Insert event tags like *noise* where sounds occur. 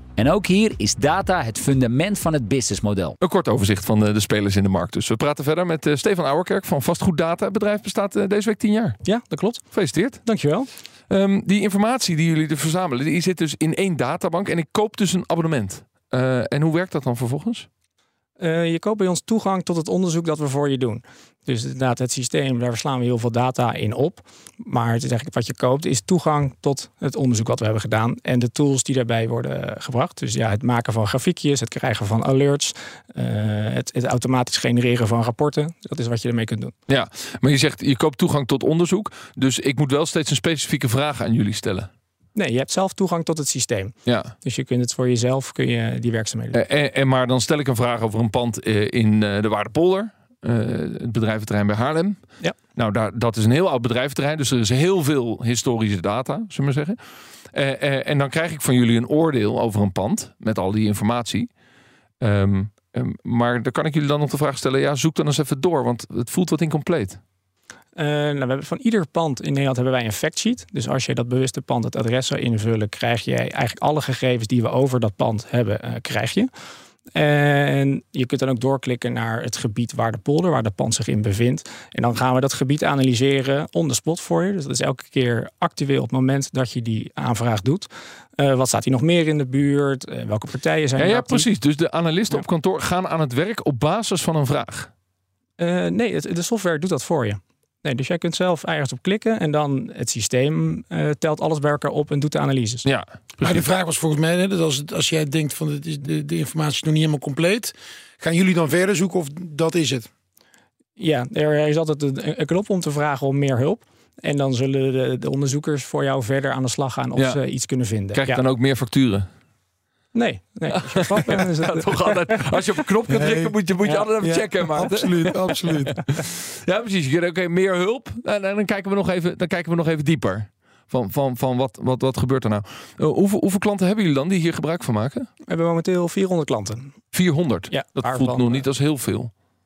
En ook hier is data het fundament van het businessmodel. Een kort overzicht van de, de, spelers in de markt. Dus we praten verder met uh, Stefan Ouwerkerk van Vastgoeddata. Het bedrijf bestaat uh, deze week tien jaar. Ja, dat klopt. Gefeliciteerd. Dankjewel. Um, die informatie die jullie er verzamelen, die zit dus in één databank. En ik koop dus een abonnement. Uh, en hoe werkt dat dan vervolgens? Uh, je koopt bij ons toegang tot het onderzoek dat we voor je doen. Dus inderdaad, het systeem, daar slaan we heel veel data in op. Maar het is eigenlijk wat je koopt, is toegang tot het onderzoek wat we hebben gedaan. En de tools die daarbij worden gebracht. Dus ja, het maken van grafiekjes, het krijgen van alerts, uh, het, het, automatisch genereren van rapporten. Dat is wat je ermee kunt doen. Ja, maar je zegt, je koopt toegang tot onderzoek. Dus ik moet wel steeds een specifieke vraag aan jullie stellen. Nee, je hebt zelf toegang tot het systeem. Ja. Dus je kunt het voor jezelf, kun je die werkzaamheden doen. En, en, maar dan stel ik een vraag over een pand in de Waardepolder. Uh, het bedrijventerrein bij Haarlem. Ja. Nou, daar, dat is een heel oud bedrijventerrein. Dus er is heel veel historische data, zullen we maar zeggen. Uh, uh, en dan krijg ik van jullie een oordeel over een pand. Met al die informatie. Um, um, maar dan kan ik jullie dan nog de vraag stellen. Ja, zoek dan eens even door. Want het voelt wat incompleet. Uh, nou, we hebben van ieder pand in Nederland hebben wij een factsheet. Dus als je dat bewuste pand het adres zou invullen, krijg je eigenlijk alle gegevens die we over dat pand hebben, uh, krijg je. En je kunt dan ook doorklikken naar het gebied waar de polder, waar de pand zich in bevindt. En dan gaan we dat gebied analyseren on the spot voor je. Dus dat is elke keer actueel op het moment dat je die aanvraag doet. Uh, wat staat hier nog meer in de buurt? Uh, welke partijen zijn er ja, precies. Dus de analisten op kantoor gaan aan het werk op basis van een vraag. Uh, nee, het, de software doet dat voor je. Nee, dus jij kunt zelf ergens op klikken en dan het systeem uh, telt alles bij elkaar op en doet de analyses. Ja, maar de vraag was volgens mij, hè, dat als, als jij denkt van de, de, de informatie is nog niet helemaal compleet, gaan jullie dan verder zoeken of dat is het? Ja, er is altijd een, een knop om te vragen om meer hulp. En dan zullen de, de, onderzoekers voor jou verder aan de slag gaan of Ja. ze iets kunnen vinden. Krijg je ja. dan ook meer facturen? Nee, nee. Als je bent, is *laughs* het- Ja, toch altijd. Als je op een knop kunt Nee. drukken, moet je, moet je Ja. altijd even Ja, checken. Maar Absoluut, absoluut. *laughs* Ja, precies. Oké, meer hulp. En, en dan kijken we nog even, dan kijken we nog even dieper. Van, van, van wat, wat, wat gebeurt er nou? Uh, hoeveel, hoeveel klanten hebben jullie dan die hier gebruik van maken? We hebben momenteel 400 klanten. 400. Ja, dat waarvan, voelt nog niet als heel veel.